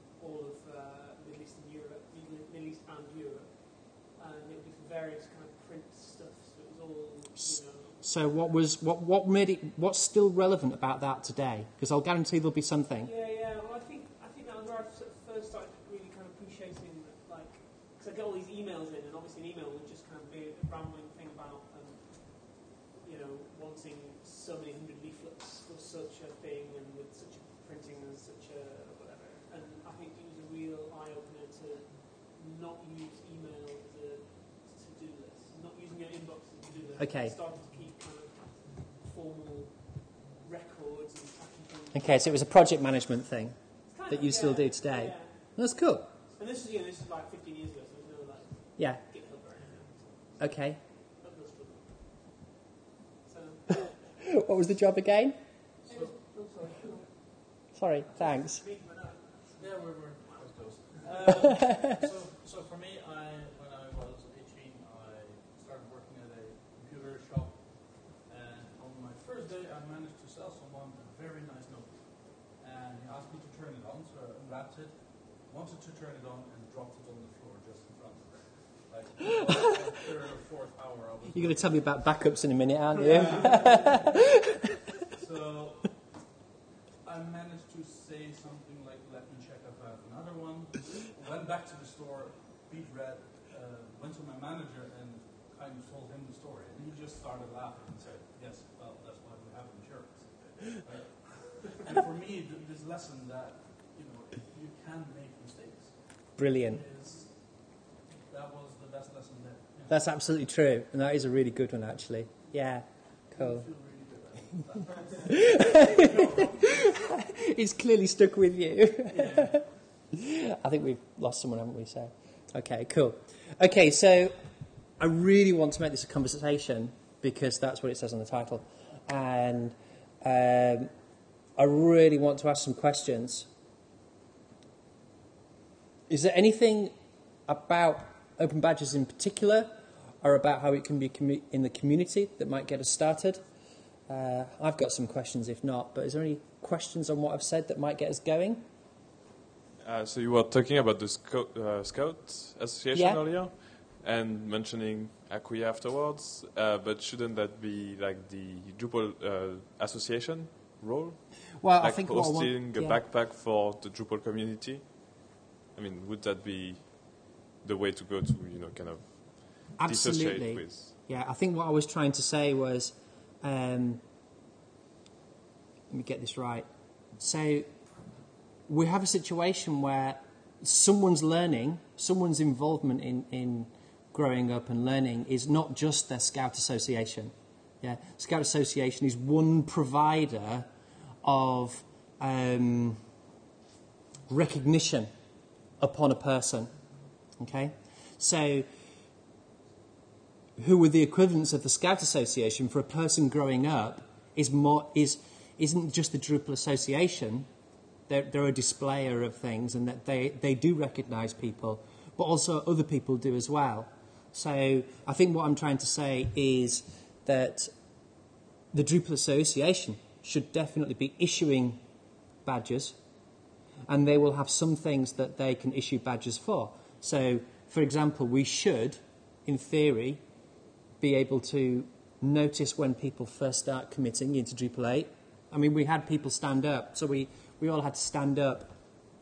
all of uh, Middle East and Europe, Middle Middle East and Europe, and it would be for various kind of print stuff. So it was all, you know. So, what was what what made it? What's still relevant about that today? Because I'll guarantee there'll be something. Yeah, yeah. Well, I think I think that was where I sort of first started really kind of appreciating like because I get all these emails in, and obviously an email would just kind of be a rambling thing about um, you know wanting so many hundred leaflets for such a thing, and with such a printing and such a whatever. And I think it was a real eye opener to not use email as a to do list, not using your inbox as a to do list. Okay. Starting to keep kind of formal records and tracking things. Okay, so it was a project management thing. Kind that of, you still yeah, do today. Yeah. That's cool. And this is, you know, this is like 15 years ago, so there's no like Yeah. GitHub or anything. Okay. That was What was the job again? so, oh, sorry. Sorry. Thanks. Read my notes. Yeah, we're, we're quite close. so, so for me, I when I was 18, I started working at a computer shop, and on my first day, I managed to sell someone a very nice notebook. And he asked me to turn it I it, wanted to turn it on, and dropped it on the floor just in front of her. Like third or fourth hour, I was. You're going to tell me about backups in a minute, aren't you? So I managed to say something like, "Let me check if I have another one." Went back to the store, beat red, uh, went to my manager and kind of told him the story, and he just started laughing and said, "Yes, well, that's why we have insurance." Right? and for me, th- this lesson that you know you can make mistakes Brilliant. that was the best lesson. You know, That's absolutely true, and that is a really good one, actually. Yeah. Cool. feel really good about It's clearly stuck with you. Yeah. I think we've lost someone, haven't we? So, okay, cool. Okay, so I really want to make this a conversation because that's what it says on the title, and um, I really want to ask some questions. Is there anything about open badges in particular, or about how it can be commu- in the community that might get us started? Uh, I've got some questions if not, but is there any questions on what I've said that might get us going? Uh, so you were talking about the Scout, uh, Scout Association Yeah. earlier, and mentioning Acquia afterwards. Uh, but shouldn't that be like the Drupal uh, Association role? Well, like I think what I want- hosting a backpack for the Drupal community. I mean, would that be the way to go to you know kind of Absolutely. with? Yeah, I think what I was trying to say was, um, let me get this right. So, we have a situation where someone's learning, someone's involvement in, in growing up and learning is not just their Scout Association. Yeah, Scout Association is one provider of um, recognition upon a person. Okay, so who were the equivalents of the Scout Association for a person growing up is more is isn't just the Drupal Association. They're, they're a displayer of things, and that they, they do recognise people, but also other people do as well. So I think what I'm trying to say is that the Drupal Association should definitely be issuing badges, and they will have some things that they can issue badges for. So, for example, we should, in theory, be able to notice when people first start committing into Drupal 8. I mean, we had people stand up, so we, we all had to stand up